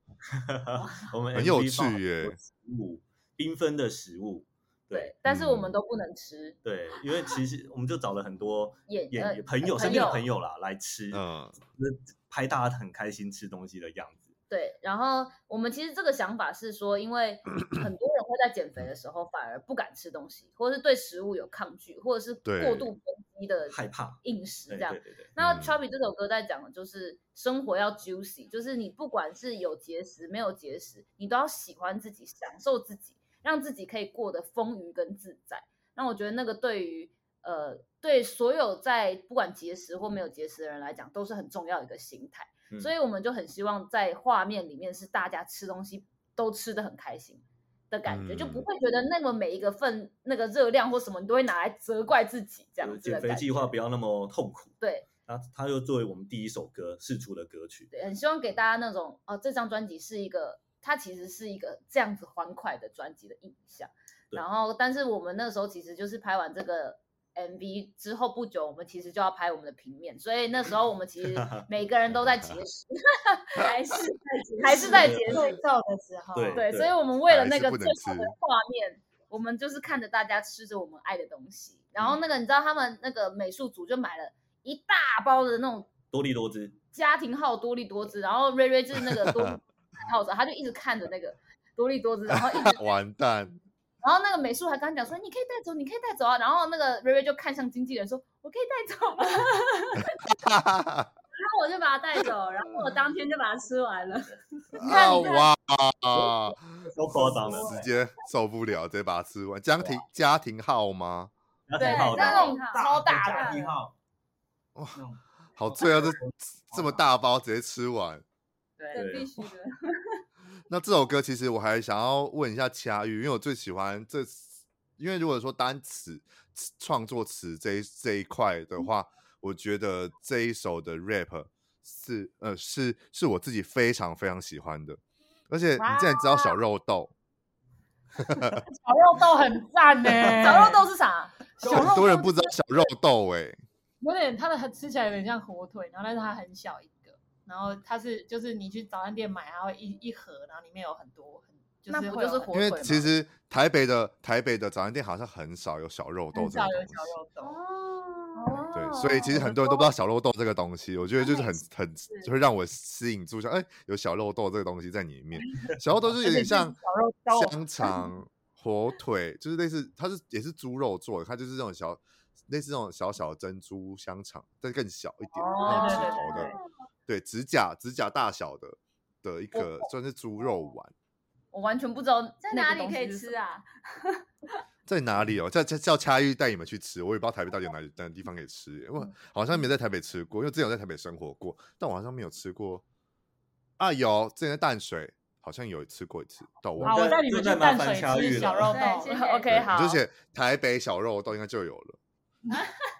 我们很有趣耶，食物，缤纷的食物。对，但是我们都不能吃。对，因为其实我们就找了很多 演演朋友、身边的朋友啦来吃，嗯，拍大家很开心吃东西的样子。对，然后我们其实这个想法是说，因为 很多人会在减肥的时候反而不敢吃东西，或者是对食物有抗拒，或者是过度攻击的害怕饮食这样。对对对。那 Chubby 这首歌在讲的就是生活要 juicy，就是你不管是有节食没有节食，你都要喜欢自己，享受自己。让自己可以过得丰腴跟自在，那我觉得那个对于呃对所有在不管节食或没有节食的人来讲都是很重要的一个心态，嗯、所以我们就很希望在画面里面是大家吃东西都吃的很开心的感觉，嗯、就不会觉得那么每一个份那个热量或什么你都会拿来责怪自己这样子。减肥计划不要那么痛苦。对，那它又作为我们第一首歌试出的歌曲，对，很希望给大家那种哦、呃，这张专辑是一个。它其实是一个这样子欢快的专辑的印象，然后，但是我们那时候其实就是拍完这个 MV 之后不久，我们其实就要拍我们的平面，所以那时候我们其实 每个人都 在节食，还是在还是在节食照的时候，对，对，所以我们为了那个最好的画面，我们就是看着大家吃着我们爱的东西，然后那个你知道他们那个美术组就买了一大包的那种。多利多汁，家庭号多利多汁，然后瑞瑞就是那个多号者，他就一直看着那个多利多姿，然后一直 完蛋，然后那个美术还刚讲说你可以带走，你可以带走啊，然后那个瑞瑞就看向经纪人说，我可以带走吗？然后我就把它带走，然后我当天就把它吃完了。你看，你看哇，都夸张了，直接受不了，直接把它吃完。家庭家庭号吗？对，那种超大的家庭号。哇，好醉啊！这这么大包直接吃完。对，必须的。那这首歌其实我还想要问一下恰玉，因为我最喜欢这，因为如果说单词创作词这一这一块的话。我觉得这一首的 rap 是呃是是我自己非常非常喜欢的，而且你竟然知道小肉豆，小肉豆很赞呢。小肉豆是啥？很多人不知道小肉豆哎、欸，有点它的吃起来有点像火腿，然后但是它很小一个，然后它是就是你去早餐店买，它会一一盒，然后里面有很多很就是那不就是火腿？因为其实台北的台北的早餐店好像很少有小肉豆这种东西，很少有小肉豆。对，所以其实很多人都不知道小肉豆这个东西，我觉得就是很很就会让我吸引住，像哎有小肉豆这个东西在里面，小肉豆就有点像香肠、火腿，就是类似它是也是猪肉做的，它就是这种小类似这种小小的珍珠香肠，但更小一点，那种指头的，对，指甲指甲大小的的一个算是猪肉丸，我完全不知道在哪里可以吃啊。在哪里哦？叫叫叫恰玉带你们去吃，我也不知道台北到底有哪里哪个地方可以吃，因为好像没在台北吃过，因为之前有在台北生活过，但我好像没有吃过。啊，有之前在淡水好像有吃过一次。好，我带你们去淡水吃小肉豆。OK，好。就写台北小肉豆应该就有了。